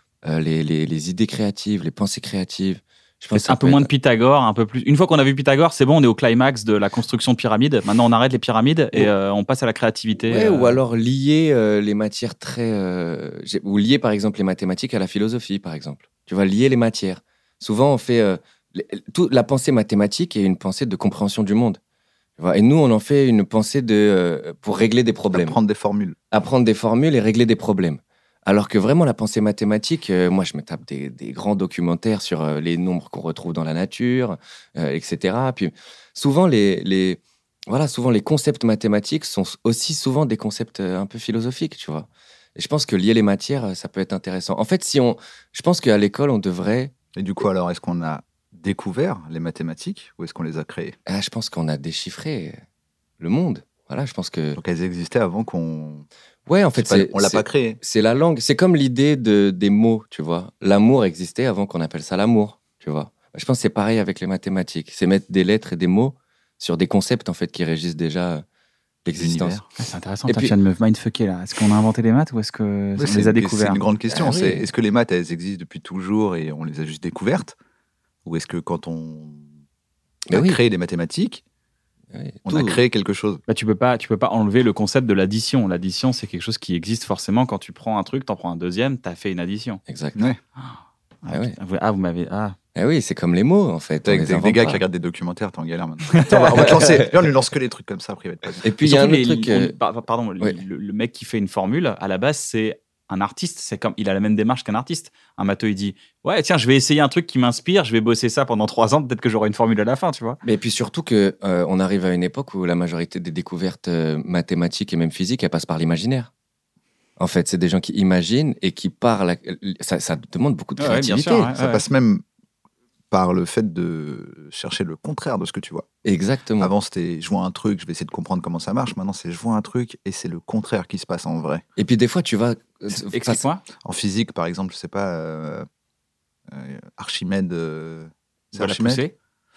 euh, les, les- les idées créatives, les pensées créatives, je pense que ça un peu peut moins de être- Pythagore, un peu plus. Une fois qu'on a vu Pythagore, c'est bon, on est au climax de la construction de pyramides. Maintenant, on arrête les pyramides et Ouais. euh, on passe à la créativité. Ouais, euh, Ou alors lier euh, les matières très. euh, j'ai- ou lier par exemple les mathématiques à la philosophie, par exemple. Tu vois, lier les matières. Souvent, on fait. euh, les- tout- la pensée mathématique est une pensée de compréhension du monde. Tu vois, et nous, on en fait une pensée de, euh, pour régler des problèmes. Prendre des formules. Apprendre des formules et régler des problèmes. Alors que vraiment, la pensée mathématique, euh, moi, je me tape des, des grands documentaires sur euh, les nombres qu'on retrouve dans la nature, euh, etc. Puis souvent, les, les, voilà, souvent, les concepts mathématiques sont aussi souvent des concepts euh, un peu philosophiques, tu vois. Et je pense que lier les matières, euh, ça peut être intéressant. En fait, si on, je pense qu'à l'école, on devrait. Et du coup, alors, est-ce qu'on a découvert les mathématiques ou est-ce qu'on les a créées Ah, je pense qu'on a déchiffré le monde. Voilà, je pense que. Donc, elles existaient avant qu'on. Ouais, en fait, c'est pas- c'est. On l'a c'est- pas créé. C'est la langue. C'est comme l'idée de, des mots, tu vois. L'amour existait avant qu'on appelle ça l'amour, tu vois. Je pense que c'est pareil avec les mathématiques. C'est mettre des lettres et des mots sur des concepts, en fait, qui régissent déjà euh, l'existence. L'univers. Ah, c'est intéressant, Et tu puis- viens de me mindfucker là. Est-ce qu'on a inventé les maths ou est-ce que Oui, on les a C'est découverts une grande question. Ah oui. c'est est-ce que les maths, elles existent depuis toujours et on les a juste découvertes Ou est-ce que quand on Mais a Ben oui. créé des mathématiques, Oui, on tout. a créé quelque chose Bah, tu peux pas, tu peux pas enlever le concept de l'addition. L'addition, c'est quelque chose qui existe forcément. Quand tu prends un truc, t'en prends un deuxième, t'as fait une addition. Exact. Ouais. Ah, Ah ouais. putain, vous, ah, vous m'avez ah, Eh oui, c'est comme les mots, en fait. on Avec les des, invente des gars pas. qui regardent des documentaires, t'es en galère maintenant. Attends, on va- on va te lancer. Viens, on lui lance que des trucs comme ça, après il va être pas bien. Et puis, il y a un Surtout autre les- truc... on- euh, par- par- pardon, le- ouais. le, le mec qui fait une formule, à la base, c'est un artiste. C'est comme, il a la même démarche qu'un artiste. Un matheux, il dit Ouais, tiens, je vais essayer un truc qui m'inspire, je vais bosser ça pendant trois ans, peut-être que j'aurai une formule à la fin, tu vois. Mais puis surtout que euh, on arrive à une époque où la majorité des découvertes euh, mathématiques et même physiques, elles passent par l'imaginaire. En fait, c'est des gens qui imaginent et qui parlent. à- Ça, ça demande beaucoup de Ouais, ouais, bien créativité. sûr, ouais, Ça ouais. passe même par le fait de chercher le contraire de ce que tu vois. Exactement. Avant, c'était je vois un truc, je vais essayer de comprendre comment ça marche. Maintenant, c'est je vois un truc et c'est le contraire qui se passe en vrai. Et puis des fois, tu vas. euh, face- Explique-moi. En physique, par exemple, je sais pas, euh, euh, Archimède. euh, c'est On va la Archimède pousser.